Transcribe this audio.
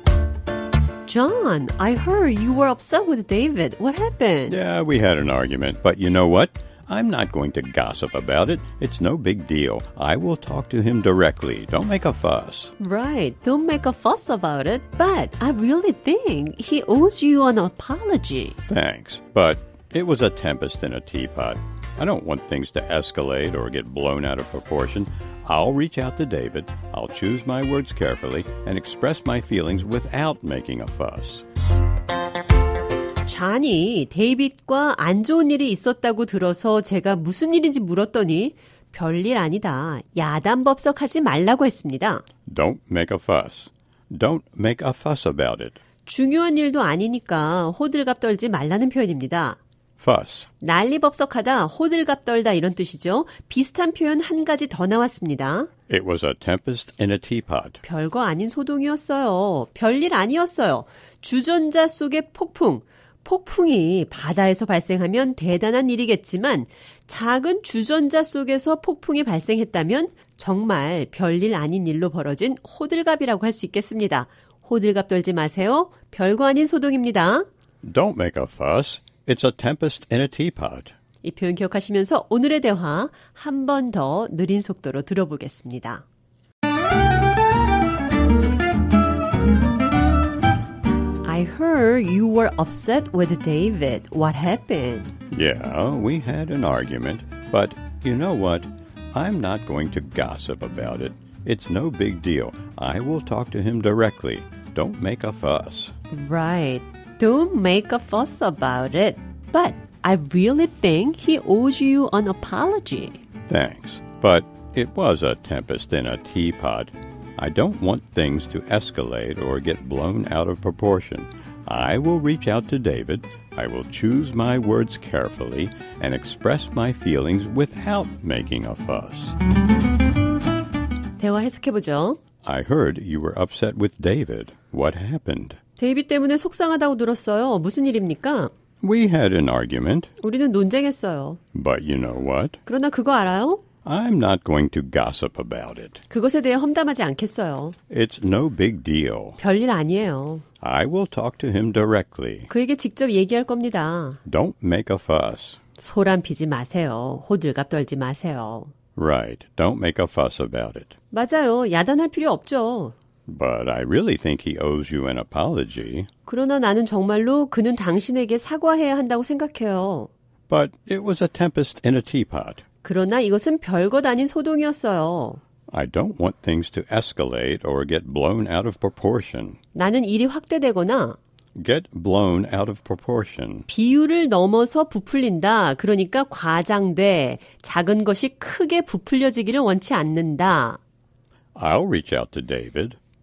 John, I heard you were upset with David. What happened? Yeah, we had an argument, but you know what? I'm not going to gossip about it. It's no big deal. I will talk to him directly. Don't make a fuss. Right. Don't make a fuss about it. But I really think he owes you an apology. Thanks, but it was a tempest in a teapot. I don't want things to escalate or get blown out of proportion. I'll reach out to David, I'll choose my words carefully, and express my feelings without making a fuss. 잔이 데이빗과 안 좋은 일이 있었다고 들어서 제가 무슨 일인지 물었더니 별일 아니다. 야단법석하지 말라고 했습니다. Don't make a fuss. Don't make a fuss about it. 중요한 일도 아니니까 호들갑 떨지 말라는 표현입니다. Fuss. 난리법석하다, 호들갑 떨다 이런 뜻이죠. 비슷한 표현 한 가지 더 나왔습니다. It was a tempest in a teapot. 별거 아닌 소동이었어요. 별일 아니었어요. 주전자 속의 폭풍. 폭풍이 바다에서 발생하면 대단한 일이겠지만 작은 주전자 속에서 폭풍이 발생했다면 정말 별일 아닌 일로 벌어진 호들갑이라고 할 수 있겠습니다. 호들갑 떨지 마세요. 별거 아닌 소동입니다. Don't make a fuss. It's a tempest in a teapot. 이 표현 기억하시면서 오늘의 대화 한 번 더 느린 속도로 들어보겠습니다. I heard you were upset with David. What happened? Yeah, we had an argument, but you know what? I'm not going to gossip about it. It's no big deal. I will talk to him directly. Don't make a fuss. Right. Don't make a fuss about it. But I really think he owes you an apology. Thanks, but it was a tempest in a teapot. I don't want things to escalate or get blown out of proportion. I will reach out to David. I will choose my words carefully and express my feelings without making a fuss. 대화 해석해보죠. I heard you were upset with David. What happened? 데이비 때문에 속상하다고 들었어요. 무슨 일입니까? We had an argument, 우리는 논쟁했어요. but you know what? 그러나 그거 알아요? I'm not going to gossip about it. 그것에 대해 험담하지 않겠어요. It's no big deal. 별일 아니에요. I will talk to him directly. 그에게 직접 얘기할 겁니다. Don't make a fuss. 소란 피지 마세요. 호들갑 떨지 마세요. Right, don't make a fuss about it. 맞아요. 야단할 필요 없죠. But I really think he owes you an apology. 그러나 나는 정말로 그는 당신에게 사과해야 한다고 생각해요. But it was a tempest in a teapot. 그러나 이것은 별것 아닌 소동이었어요. I don't want things to escalate or get blown out of proportion. 나는 일이 확대되거나 Get blown out of proportion. 비율을 넘어서 부풀린다. 그러니까 과장돼. 작은 것이 크게 부풀려지기를 원치 않는다. I'll reach out to David.